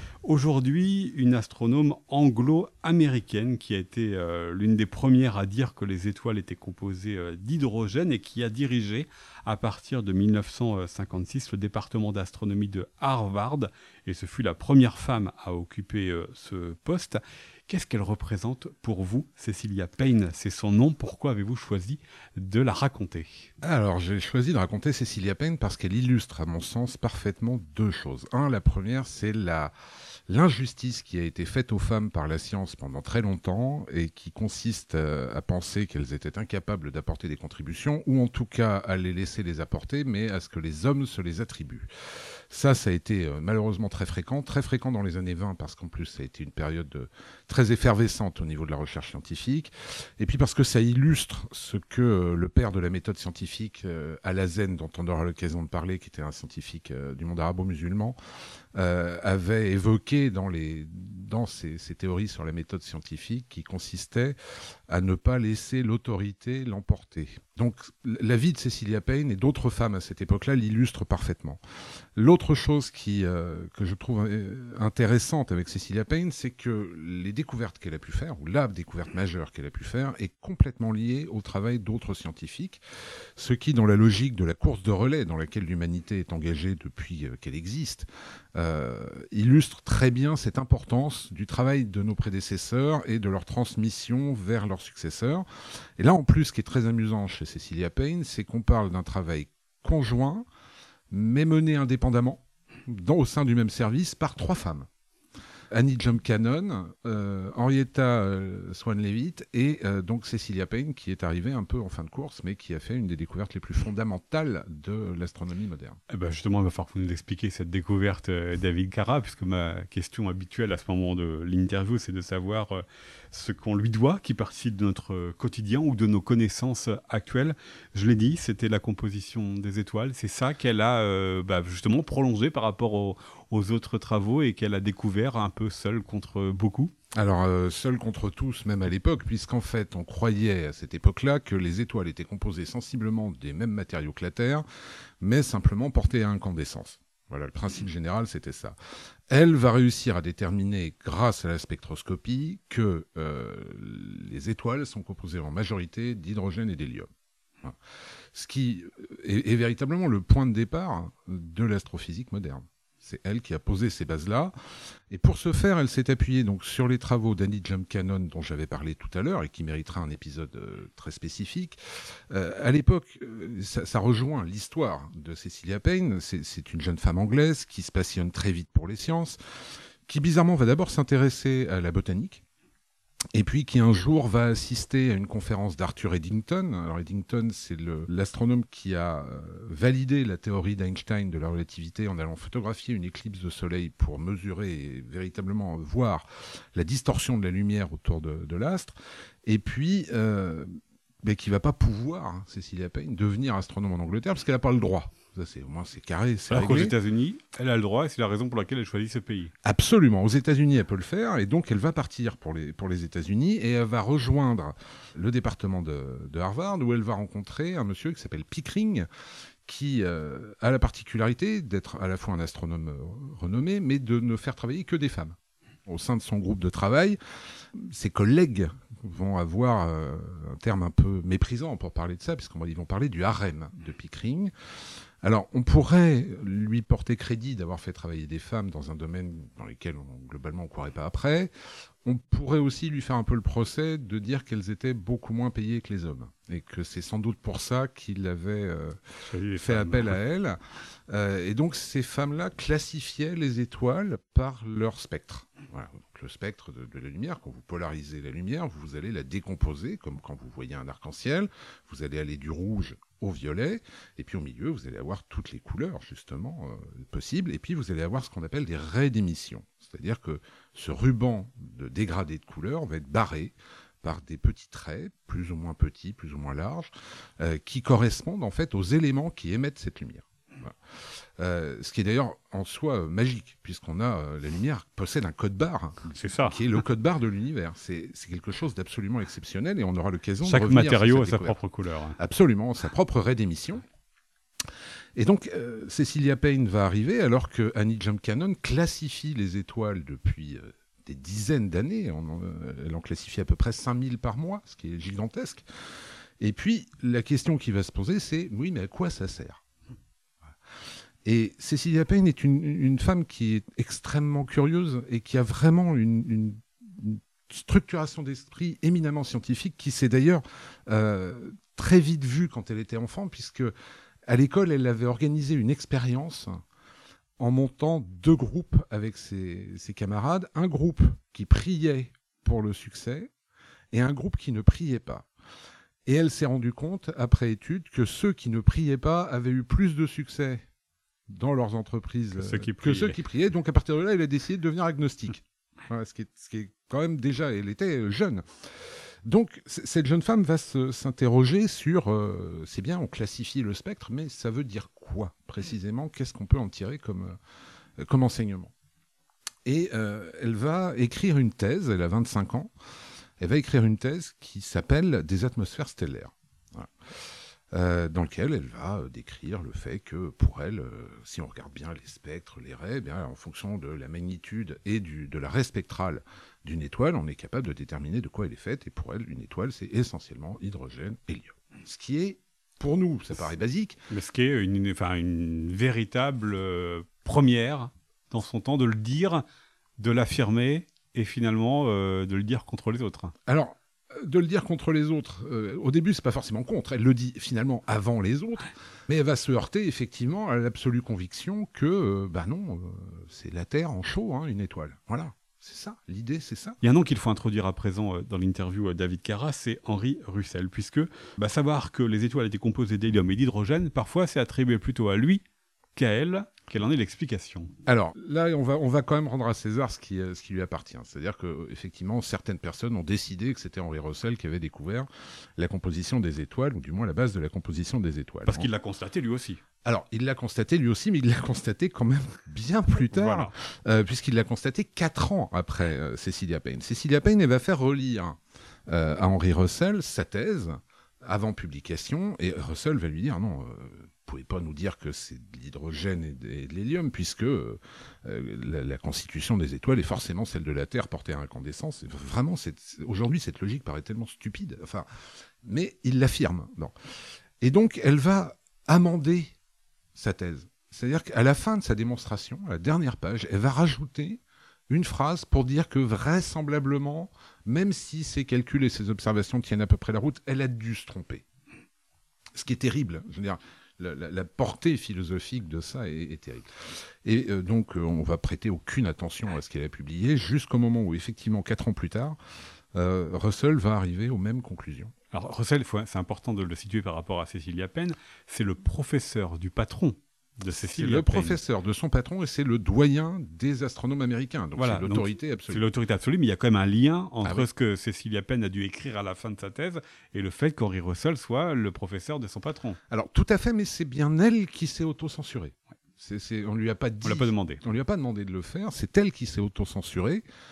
Aujourd'hui, une astronome anglo-américaine qui a été euh, l'une des premières à dire que les étoiles étaient composées euh, d'hydrogène et qui a dirigé à partir de 1956 le département d'astronomie de Harvard. Et ce fut la première femme à occuper euh, ce poste. Qu'est-ce qu'elle représente pour vous, Cecilia Payne? C'est son nom. Pourquoi avez-vous choisi de la raconter? Alors, j'ai choisi de raconter Cecilia Payne parce qu'elle illustre, à mon sens, parfaitement deux choses. Un, la première, c'est la l'injustice qui a été faite aux femmes par la science pendant très longtemps et qui consiste euh, à penser qu'elles étaient incapables d'apporter des contributions, ou en tout cas à les laisser les apporter, mais à ce que les hommes se les attribuent. Ça, ça a été euh, malheureusement très fréquent, très fréquent dans les années 20, parce qu'en plus, ça a été une période euh, très effervescente au niveau de la recherche scientifique, et puis parce que ça illustre ce que le père de la méthode scientifique, Alazen, dont on aura l'occasion de parler, qui était un scientifique du monde arabo-musulman, euh, avait évoqué dans, les, dans ses, théories sur la méthode scientifique qui consistait à ne pas laisser l'autorité l'emporter. Donc la vie de Cecilia Payne et d'autres femmes à cette époque-là l'illustrent parfaitement. L'autre chose qui, euh, que je trouve euh, intéressante avec Cecilia Payne, c'est que les découvertes qu'elle a pu faire, ou la découverte majeure qu'elle a pu faire, est complètement liée au travail d'autres scientifiques, ce qui, dans la logique de la course de relais dans laquelle l'humanité est engagée depuis qu'elle existe, euh, illustre très bien cette importance du travail de nos prédécesseurs et de leur transmission vers leurs successeurs. Et là, en plus, ce qui est très amusant chez Cecilia Payne, c'est qu'on parle d'un travail conjoint, mais mené indépendamment, dans, au sein du même service, par trois femmes. Annie Jump Cannon, euh, Henrietta euh, Swan-Leavitt et euh, donc Cecilia Payne qui est arrivée un peu en fin de course mais qui a fait une des découvertes les plus fondamentales de l'astronomie moderne. Eh ben justement, il va falloir que vous nous expliquiez cette découverte, David Cara, puisque ma question habituelle à ce moment de l'interview, c'est de savoir ce qu'on lui doit, qui participe de notre quotidien ou de nos connaissances actuelles. Je l'ai dit, c'était la composition des étoiles. C'est ça qu'elle a euh, bah, justement prolongé par rapport aux, autres travaux et qu'elle a découvert un peu seule contre beaucoup. Alors, euh, seule contre tous, même à l'époque, puisqu'en fait, on croyait à cette époque-là que les étoiles étaient composées sensiblement des mêmes matériaux que la Terre, mais simplement portées à incandescence. Voilà, le principe général, c'était ça. Elle va réussir à déterminer, grâce à la spectroscopie, que euh, les étoiles sont composées en majorité d'hydrogène et d'hélium. Ce qui est, véritablement le point de départ de l'astrophysique moderne. C'est elle qui a posé ces bases-là. Et pour ce faire, elle s'est appuyée donc sur les travaux d'Annie Jump Cannon dont j'avais parlé tout à l'heure et qui méritera un épisode euh, très spécifique. Euh, à l'époque, euh, ça, rejoint l'histoire de Cecilia Payne. C'est une jeune femme anglaise qui se passionne très vite pour les sciences, qui bizarrement va d'abord s'intéresser à la botanique et puis qui un jour va assister à une conférence d'Arthur Eddington. Alors Eddington, c'est l'astronome qui a euh, validé la théorie d'Einstein de la relativité en allant photographier une éclipe de soleil pour mesurer et véritablement voir la distorsion de la lumière autour de, l'astre. Et puis, euh, mais qui va pas pouvoir, hein, Cécilia Payne, devenir astronome en Angleterre parce qu'elle n'a pas le droit c'est au moins c'est carré. Alors qu'aux États-Unis, elle a le droit et c'est la raison pour laquelle elle choisit ce pays. Absolument. Aux États-Unis, elle peut le faire et donc elle va partir pour les, pour les États-Unis et elle va rejoindre le département de, de, Harvard où elle va rencontrer un monsieur qui s'appelle Pickering qui euh, a la particularité d'être à la fois un astronome euh, renommé mais de ne faire travailler que des femmes. Au sein de son groupe de travail, ses collègues vont avoir euh, un terme un peu méprisant pour parler de ça, puisqu'ils vont parler du harem de Pickering. Alors, on pourrait lui porter crédit d'avoir fait travailler des femmes dans un domaine dans lequel, on, globalement, on ne croirait pas après. On pourrait aussi lui faire un peu le procès de dire qu'elles étaient beaucoup moins payées que les hommes. Et que c'est sans doute pour ça qu'il avait euh, fait appel à elles. Euh, et donc, ces femmes-là classifiaient les étoiles par leur spectre. Le spectre de, de, la lumière, quand vous polarisez la lumière, vous allez la décomposer, comme quand vous voyez un arc-en-ciel. Vous allez aller du rouge au violet, et puis au milieu, vous allez avoir toutes les couleurs, justement, euh, possibles, et puis vous allez avoir ce qu'on appelle des raies d'émission. C'est-à-dire que ce ruban de dégradé de couleurs va être barré par des petits traits, plus ou moins petits, plus ou moins larges, euh, qui correspondent en fait aux éléments qui émettent cette lumière. Euh, ce qui est d'ailleurs en soi euh, magique, puisqu'on a la lumière possède un code barre, hein, c'est ça, qui est le code barre de l'univers. C'est quelque chose d'absolument exceptionnel, et on aura l'occasion. Chaque matériau a sa propre couleur. Hein. Absolument, sa propre raie d'émission. Et donc, Cecilia Payne va arriver alors que Annie Jump Cannon classifie les étoiles depuis des dizaines d'années. elle en classifie à peu près 5000 par mois, ce qui est gigantesque. Et puis, la question qui va se poser, c'est oui, mais à quoi ça sert? Et Cecilia Payne est une, femme qui est extrêmement curieuse et qui a vraiment une, structuration d'esprit éminemment scientifique, qui s'est d'ailleurs euh, très vite vue quand elle était enfant, puisque à l'école, elle avait organisé une expérience en montant deux groupes avec ses, camarades, un groupe qui priait pour le succès et un groupe qui ne priait pas. Et elle s'est rendue compte, après étude, que ceux qui ne priaient pas avaient eu plus de succès dans leurs entreprises que ceux qui, priaient. Donc à partir de là, elle a décidé de devenir agnostique. ce, qui est, ce, qui est, quand même déjà, elle était jeune. Donc cette jeune femme va s'interroger sur, euh, c'est bien, on classifie le spectre, mais ça veut dire quoi précisément? Qu'est-ce qu'on peut en tirer comme, euh, comme enseignement? Et euh, elle va écrire une thèse, elle a 25 ans, elle va écrire une thèse qui s'appelle Des atmosphères stellaires. Dans lequel elle va décrire le fait que pour elle, si on regarde bien les spectres, les raies, eh bien, en fonction de la magnitude et du, de la raie spectrale d'une étoile, on est capable de déterminer de quoi elle est faite. Et pour elle, une étoile, c'est essentiellement hydrogène, hélium. Ce qui est, pour nous, ça paraît basique. Mais ce qui est une, enfin, une véritable euh, première dans son temps de le dire, de l'affirmer et finalement euh, de le dire contre les autres. Alors, euh, de le dire contre les autres, au début, c'est pas forcément contre. Elle le dit finalement avant les autres, mais elle va se heurter effectivement à l'absolue conviction que, bah non, c'est la Terre en chaud, hein, une étoile. Voilà. C'est ça, l'idée, c'est ça. Il y a un nom qu'il faut introduire à présent euh, dans l'interview euh, David Carra, c'est Henri Russell, puisque bah, savoir que les étoiles étaient composées d'hélium et d'hydrogène, parfois c'est attribué plutôt à lui qu'à elle. Quelle en est l'explication? Alors là, on va, on va quand même rendre à César ce qui, euh, ce qui lui appartient. C'est-à-dire que effectivement, certaines personnes ont décidé que c'était Henri Russell qui avait découvert la composition des étoiles, ou du moins la base de la composition des étoiles. Parce qu'il l'a constaté lui aussi. Alors, il l'a constaté lui aussi, mais il l'a constaté quand même bien plus tard, euh, puisqu'il l'a constaté quatre ans après euh, Cecilia Payne. Cecilia Payne, elle va faire relire euh, à Henri Russell sa thèse avant publication, et Russell va lui dire non, pouvez pas nous dire que c'est de l'hydrogène et de, l'hélium, puisque la, constitution des étoiles est forcément celle de la Terre portée à incandescence. Vraiment, aujourd'hui, cette logique paraît tellement stupide. Enfin, mais il l'affirme. Et donc, elle va amender sa thèse. C'est-à-dire qu'à la fin de sa démonstration, à la dernière page, elle va rajouter une phrase pour dire que vraisemblablement, même si ses calculs et ses observations tiennent à peu près la route, elle a dû se tromper. Ce qui est terrible. Je veux dire, la, portée philosophique de ça est, terrible. Et euh, donc, euh, on va prêter aucune attention à ce qu'elle a publié jusqu'au moment où, effectivement, quatre ans plus tard, euh, Russell va arriver aux mêmes conclusions. Alors Russell, c'est important de le situer par rapport à Cecilia Penn, c'est le professeur du patron de C'est le professeur de son patron et c'est le doyen des astronomes américains. Donc c'est l'autorité absolue. C'est l'autorité absolue, mais il y a quand même un lien entre ah ce que Cecilia Penn a dû écrire à la fin de sa thèse et le fait qu'Henri Russell soit le professeur de son patron. Alors tout à fait, mais c'est bien elle qui s'est auto-censurée. on lui a pas dit. On l'a pas demandé. On lui a pas demandé de le faire. C'est elle qui s'est auto-censurée